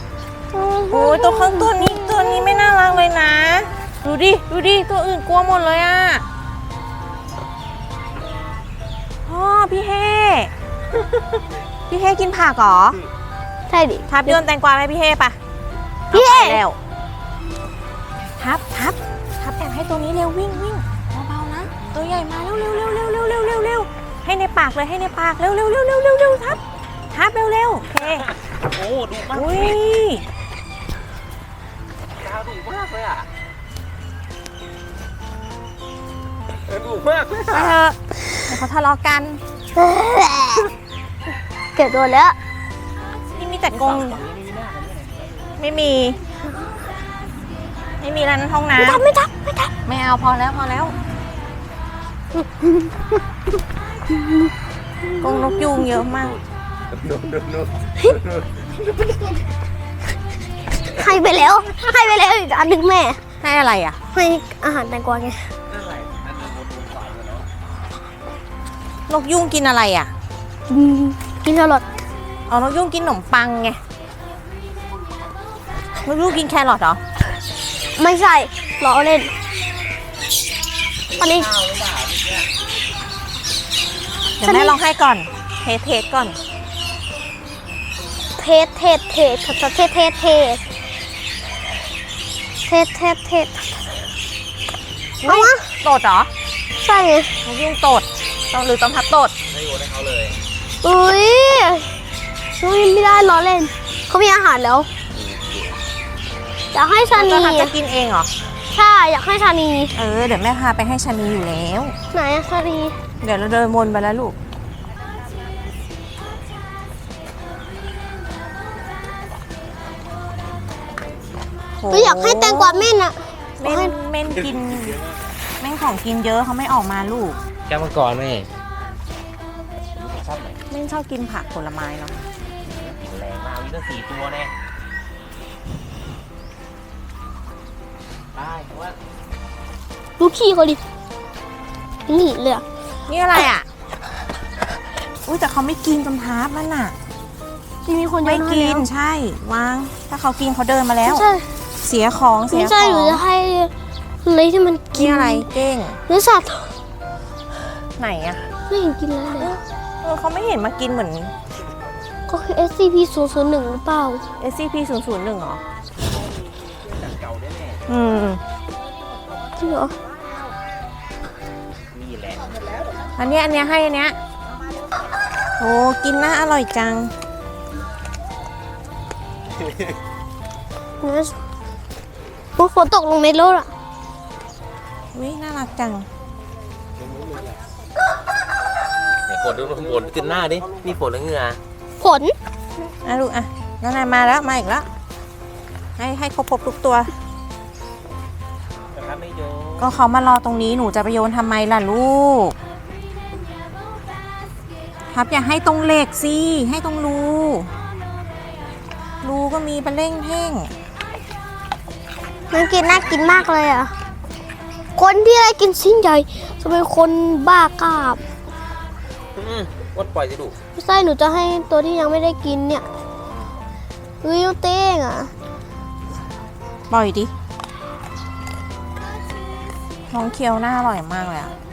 โอ้ยตัวข้างตัวนี้ตัวนี้ไม่น่ารักเลยนะ ดูดิ ดูดิ ตัวอื่นกลัวหมดเลยอะพ่อพี่เฮพี่เฮกินผักเหรอใช่ดิทับโยนแตงกวาให้พี่เฮปะพี่เอเร็วทับทับทับแอบให้ตัวนี้เร็ววิ่งวิ่งเบาๆนะ ตัวใหญ่มาเร็วเร็วเร็วเร็วเร็วเร็วเร็วเร็วให้ในปากเลยให้ในปากเร็วเร็วเร็วเร็วเร็วเร็วทับทับเร็วเร็วโอเคโอ้ดูมากอุ้ยดาวดุมากเลยอะเออดุมากเลยไปเถอะเดี๋ยวเขาทะเลาะกันเก็บโดนแล้วนี่มีแต่กรงไม่มี ไม่มีร้านห้องน้ไม่ทันไม่ทันไม่ทันำไม่เอาพอแล้วพอแล้ว กรงนกยูงเยอะมากดูดูดูให้ไปแล้ว ให้ไปแล้วอีกอันหนึ่งแม่ ให้อะไรอะ ให้อาหารแตงกวาไงนั่นอะไรนั่นคือโมดูก่อนเลยเนาะนกยูงกินอะไรอะ อืมกินแครอทอ๋อนกยูงกินขนมปังไงนกยูงกินแครอทเหรอ ไม่ใช่ล้อเล่นอันนี้ ข้าวหรือเปล่าเนี่ยเดี๋ยวแม่ลองให้ก่อน เทสเทสก่อน เทสเทสเทสเทสเทสเทสเทสเทสเทสเทสเอาวะตดเหรอใช่ไงนกยูงตดต้องหรือต้องพับตดไม่โยนให้เขาเลยอุ้ยอุ้ยไม่ได้ล้อเล่นเขามีอาหารแล้วอยากให้ชาจะนีทำจะกินเองเหรอใช่อยากให้ชานีเออเดี๋ยวแม่พาไปให้ชานีอยู่แล้ว ไหนอะชานี เดี๋ยวเราเดินวนไปแล้วลูกก็อยากให้แตงกวาเม่นอะเม่นเม่นกินเม่นของกินเยอะเขาไม่ออกมาลูก แก้วมังกรไหมชอบไหนเม่นชอบกินผักผลไม้เนาะแรงมากมีตั้งสี่ตัวแน่นดูขี้เขาดินี่เลยอะ นี่อะไรอะ อุ้ยแต่เขาไม่กินจนทับมันอะที่มีคนเยไม่อะกินแล้วใช่วาง ถ้าเขากินเขาเดินมาแล้ว ไม่ใช่เสียของเสีไม่ยขใช่อหนูงจะให้อะไรที่มันกินี่นอะไรเก้งเนื้อสัตว์ไหนอะไม่เห็นกินแล้วเลยเออเขาไม่เห็นมากินเหมือน ก็คือ SCP 0 0 1หรือเปล่า SCP 0 0 1หรอเก่าแน่อืม จริงเหรอ อันเนี้ยอันเนี้ยให้อันเนี้ยโอ้กินน่าอร่อยจังเนื้อพวกฝนตกลงในรถอะวิน่ารักจังไหนฝนดูฝนขึ้นหน้าดินี่ฝนหรือเหงื่อฝนอะลูกอะนั่นนายมาแล้วมาอีกแล้วให้ให้ครบครบทุกตัวนะครับไม่โยก็เขามารอตรงนี้หนูจะไปโยนทำไมล่ะลูก ครับอย่าให้ตรงเหล็กสิให้ตรงรูรูก็มีเป็นเร่งเพ่งมันกินน่ากินมากเลยอะคนที่อะไรกินสิ้นใหญ่จะเป็นคนบ้ากราบอืมวัดปล่อยสิลูกไม่ใช่หนูจะให้ตัวที่ยังไม่ได้กินเนี่ยวิวเต้งอะปล่อยดิน้องเคียวหน้าอร่อยมากเลยอะ